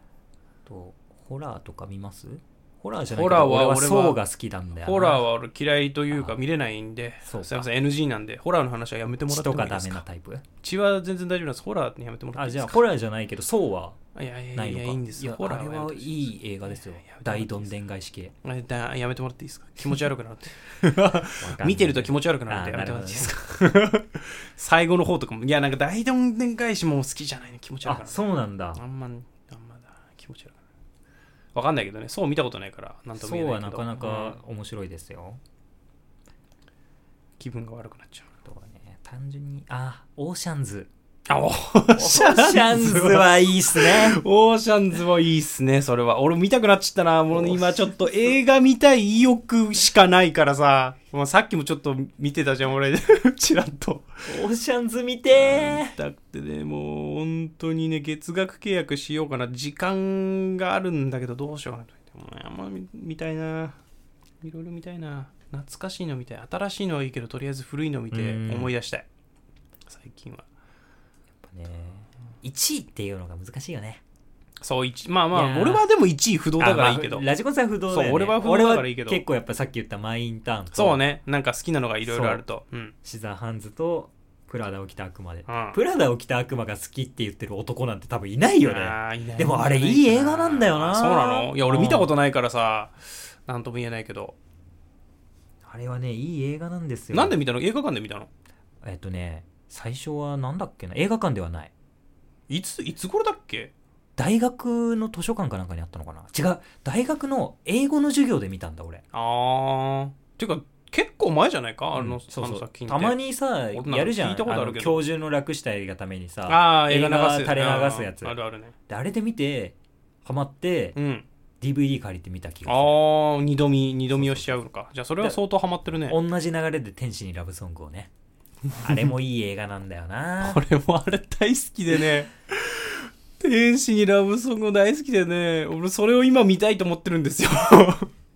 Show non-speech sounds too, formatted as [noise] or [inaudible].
とホラーとか見ますホラーじゃないホラーは俺は俺はソーが好きなんだよなホラーは俺嫌いというかあ見れないんでそうかすいません NG なんでホラーの話はやめてもら血ってともいかいでダすメなかタイプ血は全然大丈夫なんですホラーにやめてもらっあていいじでゃあすホかラーじゃないけどソーはあいやいやないいのやかいいんですよいやあれホラーははいやめてほしい映画ですよいやいや大どんでん返し系あだやめてもらっていいですか気持ち悪くなってわ [laughs] かんない見てると気持ち悪くなるんであやなめるてほもどらっねていいですか [laughs] 最後の方とかもいやなんか大どんでん返しも好きじゃないの気持ち悪くあなるそうなんだあんまあんまだ気持ち悪くなるわかんないけどねそう見たことないからなんともソ言ーえないはけどなかなうんか面白いですよ気分が悪くなっちゃうあとはね単純にあオーシャンズあおオーシャンズはいいっすね [laughs] オーシャンズもいいっすねそれは俺見たくなっちゃったなもう今ちょっと映画見たい意欲しかないからさもうさっきもちょっと見てたじゃん俺 [laughs] ちらっとオーシャンズ見てーだってねもう本当にね月額契約しようかな時間があるんだけどどうしようかなと思ってもうあんま見たいないろいろ見たいな懐かしいの見たい新しいのはいいけどとりあえず古いの見てうん思い出したい最近はね1位っていうのが難しいよねそう一まあまいやあー俺はでも1位不動だからいいけあどまあラジコンさん不動だよ、ね、そう俺は不動だからいいけど俺は結構やっぱさっき言ったマイインターンとそうねなんか好きなのがいろいろあるとうんシザーハンズとプラダを着た悪魔で、うんプラダを着た悪魔が好きって言ってる男なんて多分いないよねあーいないでもあれいい映画なんだよなそうなのいや俺見たことないからさなんとも言えないけどあれはねいい映画なんですよなんで見たの映画館で見たのえっとね最初はなんだっけな映画館ではないいついつ頃だっけ大学の図書館かなんかにあったのかな違う大学の英語の授業で見たんだ俺あー。ていうか、結構前じゃないかあの,、うんそうあそのう作品って。たまにさ俺なんかやるじゃん聞いたことあるけどの教授の楽したいがためにさああ、映画流す。映画垂れ流すやつうんあるあるね。であれで見てハマってうん DVD 借りて見た気があするー二度見二度見をしちゃうのかじゃあそれは相当ハマってるね同じ流れで「天使にラブソング」を [laughs] ねあれもいい映画なんだよな俺もあれ大好きで [laughs] ね天使にラブソング大好きでね俺それを今見たいと思ってるんですよだっ